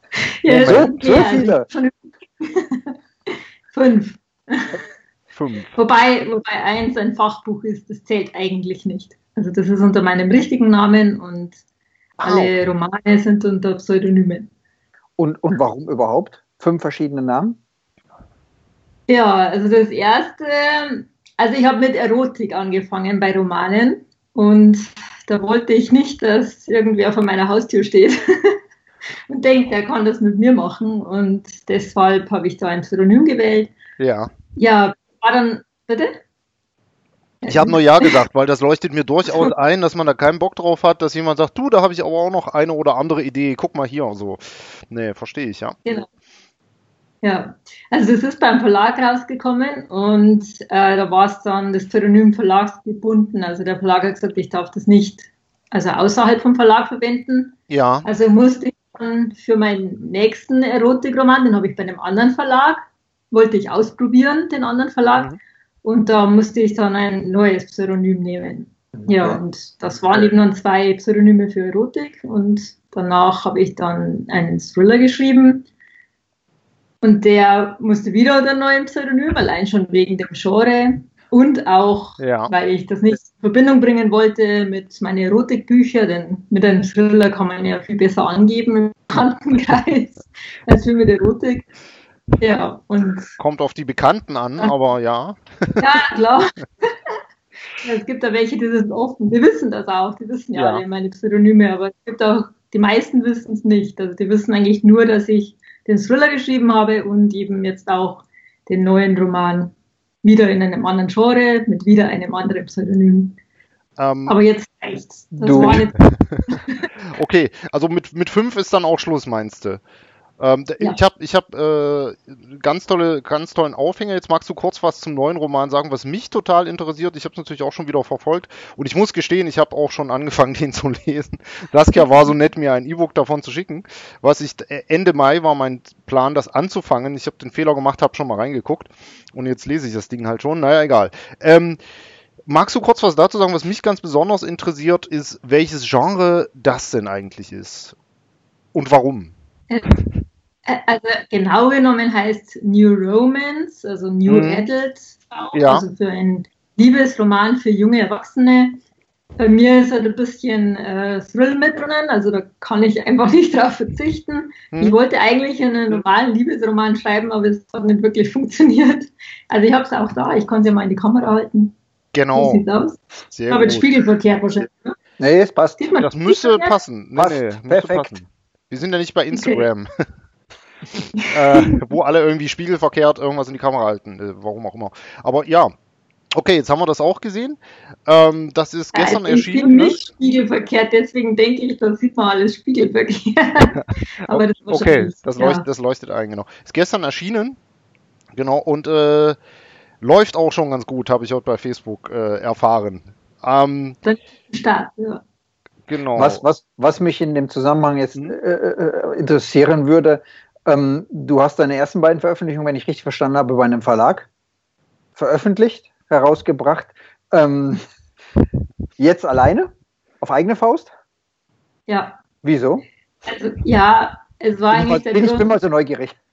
ja, so, okay, so viele. Also fünf. Fünf. Wobei, wobei eins ein Fachbuch ist, das zählt eigentlich nicht. Also das ist unter meinem richtigen Namen und alle Romane sind unter Pseudonymen. Und, und warum überhaupt? Fünf verschiedene Namen? Ja, also das erste, also ich habe mit Erotik angefangen bei Romanen und da wollte ich nicht, dass irgendwer vor meiner Haustür steht. und denkt, er kann das mit mir machen. Und deshalb habe ich da ein Pseudonym gewählt. Ja. Ja, war dann, bitte? Ich habe nur Ja gesagt, weil das leuchtet mir durchaus ein, dass man da keinen Bock drauf hat, dass jemand sagt, du, da habe ich aber auch noch eine oder andere Idee, guck mal hier. So. Nee, verstehe ich, ja. Genau. Ja, also es ist beim Verlag rausgekommen und äh, da war es dann das Pseudonym Verlags gebunden. Also der Verlag hat gesagt, ich darf das nicht, also außerhalb vom Verlag verwenden. Ja. Also musste ich dann für meinen nächsten Erotikroman, den habe ich bei einem anderen Verlag, wollte ich ausprobieren, den anderen Verlag. Mhm. Und da musste ich dann ein neues Pseudonym nehmen. Okay. Ja, und das waren eben dann zwei Pseudonyme für Erotik und danach habe ich dann einen Thriller geschrieben und der musste wieder unter neuen Pseudonym, allein schon wegen dem Genre und auch, ja. weil ich das nicht in Verbindung bringen wollte mit meinen Erotikbüchern, denn mit einem Thriller kann man ja viel besser angeben im Bekanntenkreis als mit Erotik. Ja, und. Kommt auf die Bekannten an, aber ja. Ja, klar. es gibt da welche, die sind offen, die wissen das auch, die wissen ja, ja. alle meine Pseudonyme, aber es gibt auch, die meisten wissen es nicht. Also die wissen eigentlich nur, dass ich den Thriller geschrieben habe und eben jetzt auch den neuen Roman wieder in einem anderen Genre mit wieder einem anderen Pseudonym. Ähm, Aber jetzt reicht's. Das du. okay, also mit, mit fünf ist dann auch Schluss, meinst du? Ähm, ja. Ich habe ich hab, äh, ganz, tolle, ganz tollen Aufhänger. Jetzt magst du kurz was zum neuen Roman sagen, was mich total interessiert. Ich habe es natürlich auch schon wieder verfolgt. Und ich muss gestehen, ich habe auch schon angefangen, den zu lesen. Saskia war so nett, mir ein E-Book davon zu schicken. Was ich äh, Ende Mai war mein Plan, das anzufangen. Ich habe den Fehler gemacht, habe schon mal reingeguckt. Und jetzt lese ich das Ding halt schon. Naja, egal. Ähm, Magst du kurz was dazu sagen? Was mich ganz besonders interessiert, ist, welches Genre das denn eigentlich ist und warum? Also genau genommen heißt New Romance, also New mhm. Adult, auch, ja. also für ein Liebesroman für junge Erwachsene. Bei mir ist halt ein bisschen äh, Thrill mit drinnen, also da kann ich einfach nicht drauf verzichten. Mhm. Ich wollte eigentlich einen normalen Liebesroman schreiben, aber es hat nicht wirklich funktioniert. Also ich habe es auch da, ich kann es ja mal in die Kamera halten. Genau. So sieht's aus. Sehr aber gut. spiegelverkehrt wahrscheinlich. Ne? Nee, es passt. Das müsste passen. Nee, nee, müsste Perfekt. passen. Wir sind ja nicht bei Instagram. Okay. äh, wo alle irgendwie spiegelverkehrt irgendwas in die Kamera halten. Äh, warum auch immer. Aber ja. Okay, jetzt haben wir das auch gesehen. Ähm, das ist gestern ja, erschienen. Ich bin nicht ne? spiegelverkehrt, deswegen denke ich, da sieht man alles spiegelverkehrt. Aber das okay, das, ja. leuchtet, das leuchtet ein, genau. Ist gestern erschienen. Genau, und äh, läuft auch schon ganz gut, habe ich heute bei Facebook äh, erfahren. Ähm, Start, ja. Genau. Was, was, was mich in dem Zusammenhang jetzt hm? äh, äh, interessieren würde, ähm, du hast deine ersten beiden Veröffentlichungen, wenn ich richtig verstanden habe, bei einem Verlag veröffentlicht, herausgebracht. Ähm, jetzt alleine? Auf eigene Faust? Ja. Wieso? Also, ja, es war bin eigentlich mal, der Ich bin mal so neugierig.